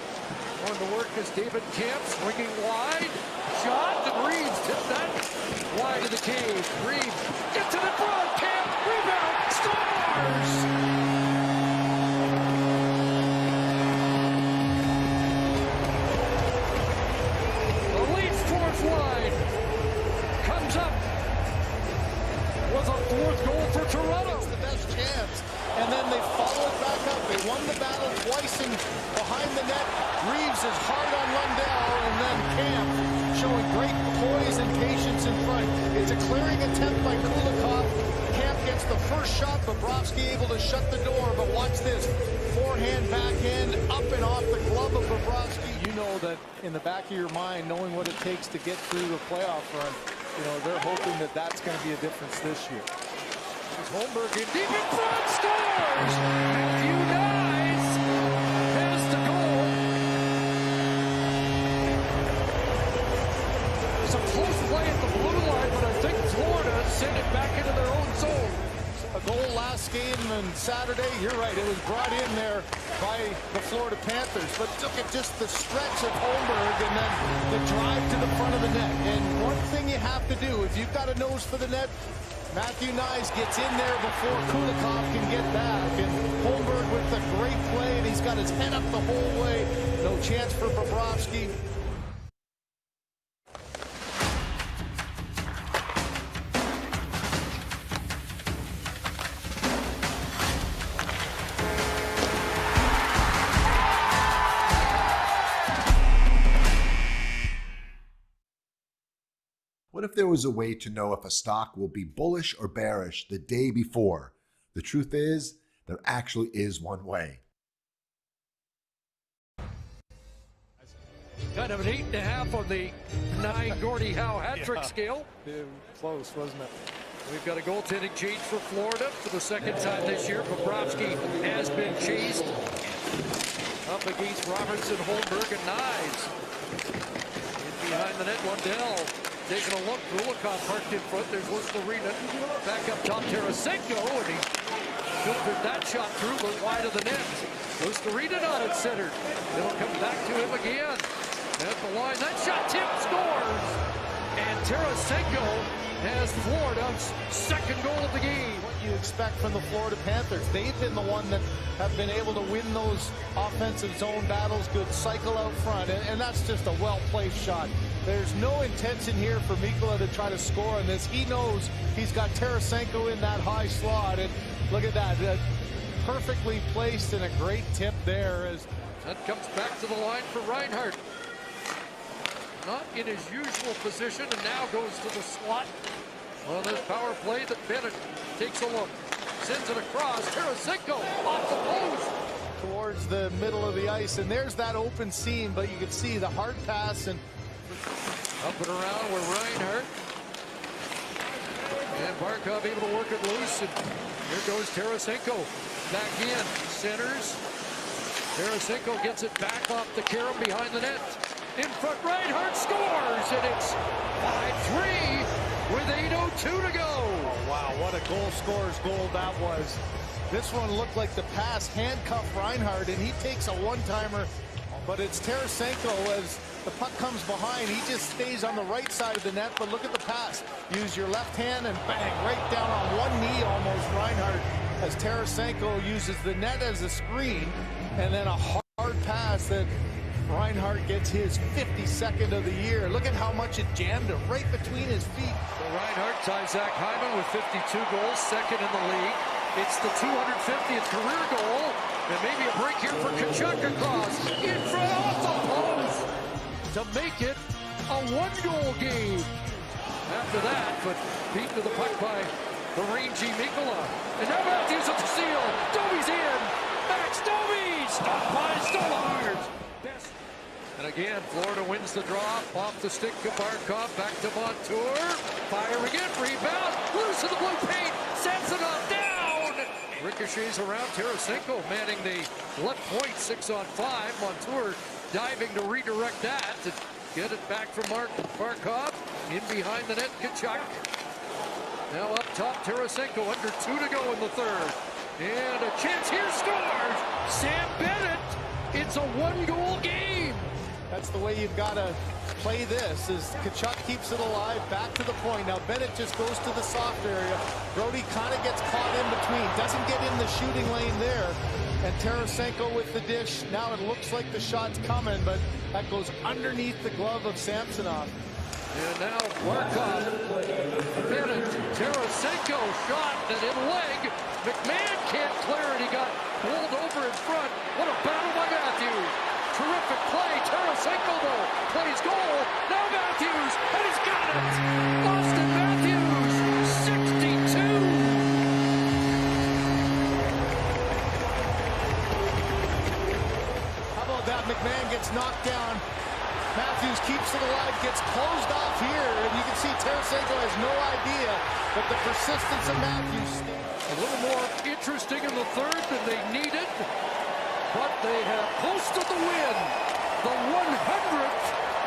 on the work is David Kampf swinging wide. Shot and Reaves tipped that wide of the cage. Reaves gets it in front. Kampf rebound scores. Great poise and patience in front. It's a clearing attempt by Kulikov. Kampf gets the first shot. Bobrovsky able to shut the door, but watch this. Forehand, backhand, up and off the glove of Bobrovsky. You know that in the back of your mind, knowing what it takes to get through the playoff run, you know, they're hoping that that's going to be a difference this year. Holmberg in deep in front scores. There's a close play at the blue line, but I think Florida sent it back into their own zone. A goal last game on Saturday. You're right. It was brought in there by the Florida Panthers. But look at just the stretch of Holmberg and then the drive to the front of the net. And one thing you have to do, if you've got a nose for the net, Matthew Knies gets in there before Kulikov can get back. And Holmberg with a great play, and he's got his head up the whole way. No chance for Bobrovsky. What if there was a way to know if a stock will be bullish or bearish the day before? The truth is, there actually is one way. Kind of an eight and a half on the nine Gordie Howe hat trick Yeah. scale. Yeah, Close, wasn't it? We've got a goaltending change for Florida for the second time this year. Bobrovsky has been chased up against Robertson, Holmberg, and Knies. In behind the net, Lundell taking a look. Kulikov parked in front. There's Arena. Back up top, Tarasenko, and he filtered that shot through, but wide of the net. Arena not at center. It'll come back to him again. At the line, that shot tip scores. And Tarasenko has Florida's second goal of the game. what you expect from the Florida Panthers. They've been the one that have been able to win those offensive zone battles, good cycle out front, and, and that's just a well-placed shot. There's no intention here for Mikkola to try to score on this. He knows he's got Tarasenko in that high slot, and look at that. Uh, perfectly placed and a great tip there as That comes back to the line for Reinhart. Not in his usual position and now goes to the slot on this power play that Bennett takes a look. Sends it across. Tarasenko off the post. towards the middle of the ice, and there's that open seam, but you can see the hard pass and Up and around with Reinhart. And Barkov able to work it loose. And here goes Tarasenko. Back in. Centers. Tarasenko gets it back off the carom behind the net. In front, Reinhart scores, and it's 5-3 with 8.02 to go. Oh, wow, what a goal scorer's goal that was. This one looked like the pass handcuffed Reinhart, and he takes a one-timer, but it's Tarasenko as the puck comes behind. He just stays on the right side of the net, but look at the pass. Use your left hand and bang, right down on one knee almost, Reinhart, as Tarasenko uses the net as a screen, and then a hard pass that Reinhart gets his 52nd of the year. Look at how much it jammed it right between his feet. So Reinhart ties Zach Hyman with 52 goals, second in the league. It's the 250th career goal, and maybe a break here for Tkachuk across. In front off the post to make it a one-goal game. After that, but beaten to the puck by the rangy Mikkola. And now Matthews at the seal. Domi's in. Max Domi stopped by Stolarz. And again, Florida wins the draw. Off the stick to Barkov. Back to Montour. Firing it. Rebound. Loose in the blue paint. Samsonov down. Ricochets around. Tarasenko manning the left point. Six on five. Montour diving to redirect that. to get it back from Mark Barkov. In behind the net, Tkachuk. Now up top, Tarasenko under two to go in the third. And a chance here scores! Sam Bennett! It's a one-goal game! That's the way you've got to play this, is Tkachuk keeps it alive, back to the point. Now Bennett just goes to the soft area. Brodie kind of gets caught in between, doesn't get in the shooting lane there. And Tarasenko with the dish. Now it looks like the shot's coming, but that goes underneath the glove of Samsonov. And now Barkov, Bennett, Tarasenko shot and in leg. McMahon can't clear it. He got pulled over in front. What a battle by Matthews. Terrific play. Tarasenko though plays goal. Now Matthews, and he's got it. Gets knocked down. Matthews keeps it alive, gets closed off here, and you can see Tarasenko has no idea, but the persistence of Matthews. A little more interesting in the third than they needed, but they have posted the win. The 100th